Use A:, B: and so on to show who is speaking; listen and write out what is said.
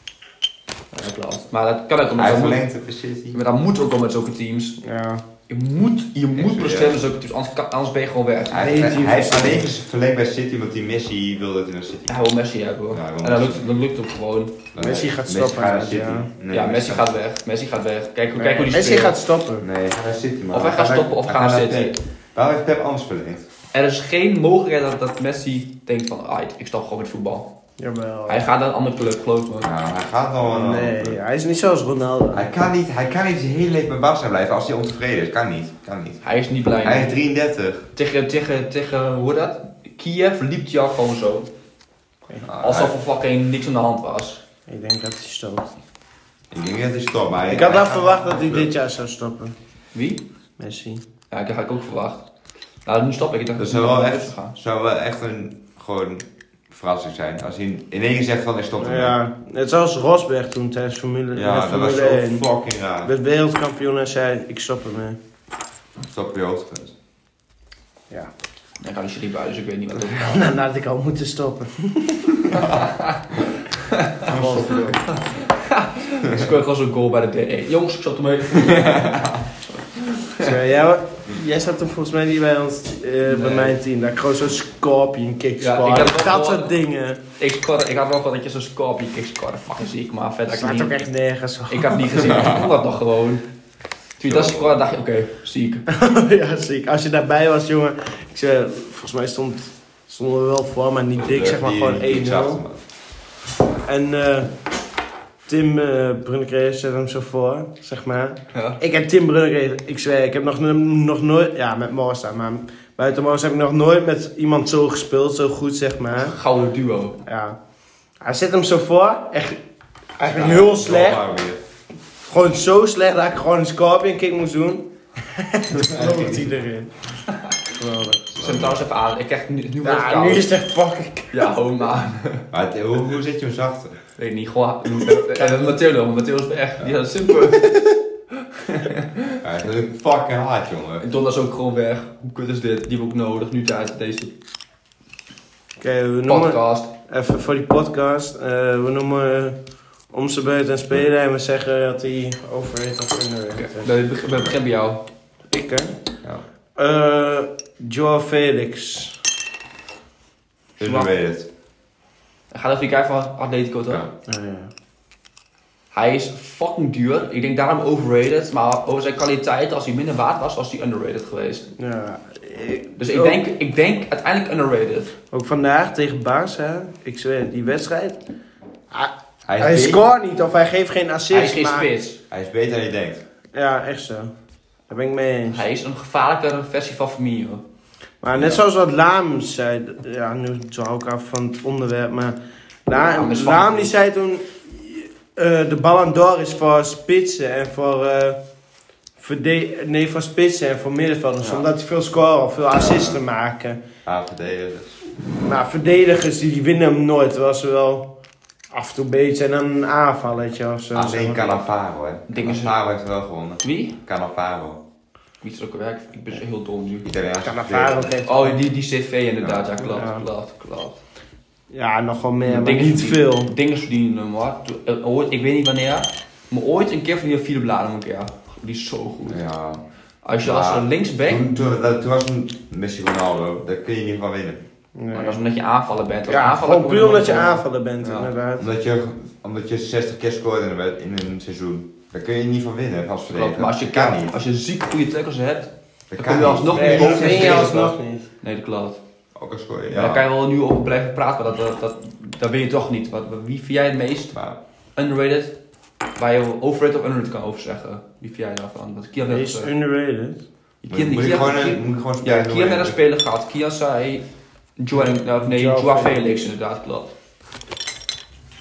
A: Ja, dat klopt. Maar dat kan ook omdat
B: Hij
A: dat moet-
B: verlengt het precies niet.
A: Maar dat moet ook al met zulke teams.
C: Ja.
A: Je moet, je moet
B: zo,
A: presteren
B: ja.
A: met zulke teams, anders, kan- anders ben je gewoon weg.
B: Hij,
C: Nee,
B: hij,
C: die-
B: hij heeft alleen verlengd bij City omdat die Messi wilde dat in de City.
A: Hij wil Messi hebben.
B: Ja, hij wil
A: en dat
B: Messi.
A: lukt, dat lukt ook gewoon.
B: Dan-
C: Messi gaat stoppen,
B: gaat naar
C: ja.
B: City. Nee,
A: ja, Messi gaat weg. Messi gaat weg. Kijk, hoe- kijk hoe die
C: Messi
A: speelt.
C: gaat stoppen.
B: Nee, hij gaat naar City. man.
A: Of hij gaat stoppen of
B: hij
A: gaat naar
B: Pep.
A: City.
B: Waarom heeft Pep anders verlengd?
A: Er is geen mogelijkheid dat, dat Messi denkt van, ah, ik stop gewoon met voetbal.
C: Jawel.
A: Hij gaat naar een andere club, geloof me.
B: Nou, hij gaat nog wel.
C: Nee, hij is niet zoals Ronaldo.
B: Hij kan niet, hij kan niet zijn hele leven bij Barca blijven als hij ontevreden is. Kan niet, kan niet.
A: Hij is niet blij.
B: Hij is 33.
A: Tegen, tegen, tegen, hoe heet dat? Kiev liep hij al gewoon zo.
B: Nou,
A: Alsof
B: hij-
A: er fucking niks aan de hand was.
C: Ik denk dat hij stopt.
B: Ik denk dat hij stopt, maar hij-
C: Ik had
B: hij
C: wel
B: gaat-
C: verwacht dat hij dit jaar zou stoppen.
A: Wie?
C: Messi.
A: Ja, dat had ik ook verwacht. Nou, nu stop ik. Ik dacht
B: Dat
A: hij
B: zou wel
A: naar huis
B: echt,
A: zou gaan.
B: zou wel echt een gewoon verrassing zijn. Als hij in één keer zegt van ik stop ermee.
C: Nou Ja, net zoals Rosberg toen tijdens Formule,
B: Ja,
C: met
B: dat was
C: Formule
B: zo
C: 1.
B: fucking raar.
C: Werd wereldkampioen en zei ik stop ermee.
B: Stop je hoogtepunt.
C: Ja.
A: Dan kan hij Sherry buiten, dus ik weet niet wat het is.
C: Dan had Nou, ik al moeten stoppen.
A: Ik scoor gewoon zo'n goal bij de D1. Jongens, ik zat ermee.
C: Zo, jij, wa- jij zat toen volgens mij niet bij ons, eh, bij mijn team. Dat ik gewoon zo'n scorpion kick
A: Ja,
C: scoorde.
A: ik heb wel
C: Dat
A: gehoord.
C: soort dingen.
A: Ik, scoorde, ik had wel gewoon dat je zo'n scorpion kick scoorde. Fucking ziek, maar verder
C: Dat
A: had ik
C: slaat ook
A: niet.
C: echt nergens op.
A: Ik had niet gezien, ik kon dat nog gewoon. Toen je dat scoorde, dacht je, oké, ziek.
C: ja, ziek. Als je daarbij was, jongen. Ik zei, volgens mij stond, stonden we wel voor, maar niet dik. Zeg maar
B: Die-
C: gewoon
B: die
C: 1-0.
B: zachte man.
C: En eh, Tim eh Brunnekreeg zet hem zo voor, zeg maar.
A: Ja.
C: Ik heb Tim Brunnekreeg, ik zweer, ik heb nog, n- nog nooit, ja, met Mors dan, maar buiten Mors heb ik nog nooit met iemand zo gespeeld, zo goed, zeg maar.
A: Gouden duo.
C: Ja. Hij zet hem zo voor, echt, eigenlijk
B: Ja,
C: heel
B: dat is wel
C: slecht.
B: waar weer.
C: Gewoon zo slecht dat ik gewoon een scorpion kick moest doen. Toen loopt hij erin. Geweldig.
A: Zet hem trouwens even aan, ik krijg nu, nu wordt het
C: Ja, nu
A: koud.
C: is het echt fucking
A: Ja, ho man.
B: Maar het- hoe, hoe zit je hem zachter?
A: Weet niet, gewoon... En Matteo dan, Matteo is weg. Die had het simpel.
B: Ja, het is een fucking hard, jongen.
A: En Don is ook gewoon weg. Hoe kut is dit? Die heb ik ook nodig, nu tijdens deze
C: Oké, we noemen...
A: podcast.
C: Even voor die podcast. eh, we noemen om zijn beurt een speler en we zeggen dat hij overheet of
A: Oké,
C: underrated is.
A: we beg- we beginnen bij jou.
C: Ik hè?
B: Ja.
C: Eh, Joao Felix.
B: Dus
A: Zwak.
B: nu weet je het.
A: Ga even kijken van Atletico toch?
B: Ja.
C: Oh, ja.
A: Hij is fucking duur. Ik denk daarom overrated. Maar over zijn kwaliteit, als hij minder waard was, was hij underrated geweest.
C: ja. ik-
A: Dus ik
C: ook-
A: denk, ik denk uiteindelijk underrated.
C: Ook vandaag tegen Barca, ik zweer, die wedstrijd. Ah,
B: Hij is,
C: Hij
B: beter-
C: scoort niet of hij geeft geen assist.
A: Hij is geen
C: maar-
A: spits.
B: hij is beter dan je denkt.
C: Ja, echt zo. Daar ben ik mee eens.
A: Hij is een gevaarlijkere versie van Firmino.
C: Maar net zoals wat Laam zei, d- ja, nu dwaal ik af van het onderwerp, maar
A: Ja,
C: Laam,
A: maar zwak.
C: Laam die zei toen, eh, de Ballon d'Or is voor spitsen en voor, eh, verde- nee, voor spitsen en voor middenvelders,
A: Ja.
C: omdat die veel scoren of veel assisten maken.
B: Ah, AVD-ers.
C: Maar verdedigers, die, die winnen hem nooit, terwijl ze wel af en toe beter zijn dan een aanvalletje of zo.
A: Ah,
B: Alleen Cannavaro, hè.
A: Dingen ze-
B: Cannavaro heeft wel gewonnen.
A: Wie?
B: Cannavaro.
A: Wie is ook werk? Ik ben zo heel dom nu.
B: Italiaans.
C: Cannavaro geeft-
A: Oh, die, die CV inderdaad. Ja, klopt,
C: Ja.
A: klopt, klopt.
C: Ja, nogal meer, maar
A: Dingen
C: niet
A: verdienen-
C: veel.
A: Dingen verdienen hem, hoor. Toen- eh, ooit- Ik weet niet wanneer, maar ooit een keer verdiende Philip Lahm een keer. Die is zo goed.
B: Ja.
A: Als je als
B: Ja.
A: een linksback,
B: Toen, toen, dat- toen was een Messi Ronaldo. Daar kun je niet van winnen.
C: Nee.
A: maar dat is omdat je aanvallen bent. Als
C: Ja,
A: aanvaller
C: gewoon
A: kom je
C: puur
A: nooit
C: omdat je
A: op.
C: aanvaller bent,
A: Ja.
C: inderdaad.
B: Omdat je, omdat je 60 keer scoort in een, wed- in een seizoen. Daar kun je niet van winnen
A: Klopt,
B: als verdediger.
A: maar als je,
B: Dat kan niet.
A: als je ziek goede tackles hebt,
B: Dat
A: dan
B: kan
A: kun je
B: niet.
A: alsnog
C: Nee,
A: niet
C: dat
A: op-
C: vind je
B: Ja.
C: alsnog niet.
A: Nee, dat klopt.
B: Ook als scoren,
A: Maar Daar
B: ja.
A: kan je wel nu over blijven praten, maar dat, dat, dat, dat wil je toch niet. Wat, wie vind jij het meest
B: Maar
A: underrated, waar je overrated of underrated kan over zeggen? Wie vind jij daarvan? Want Kian
C: Hij
A: heeft...
C: is
A: eh,
C: underrated.
A: Kian-
B: moet je moet je
A: Kian-
B: gewoon een-
A: Kian-
B: moet je gewoon
A: Ja,
B: spelen.
A: Kian werd een speler gehad. Kian zei... Joan, of nee,
C: Joao
A: Joao
C: Felix.
A: Felix inderdaad, klopt.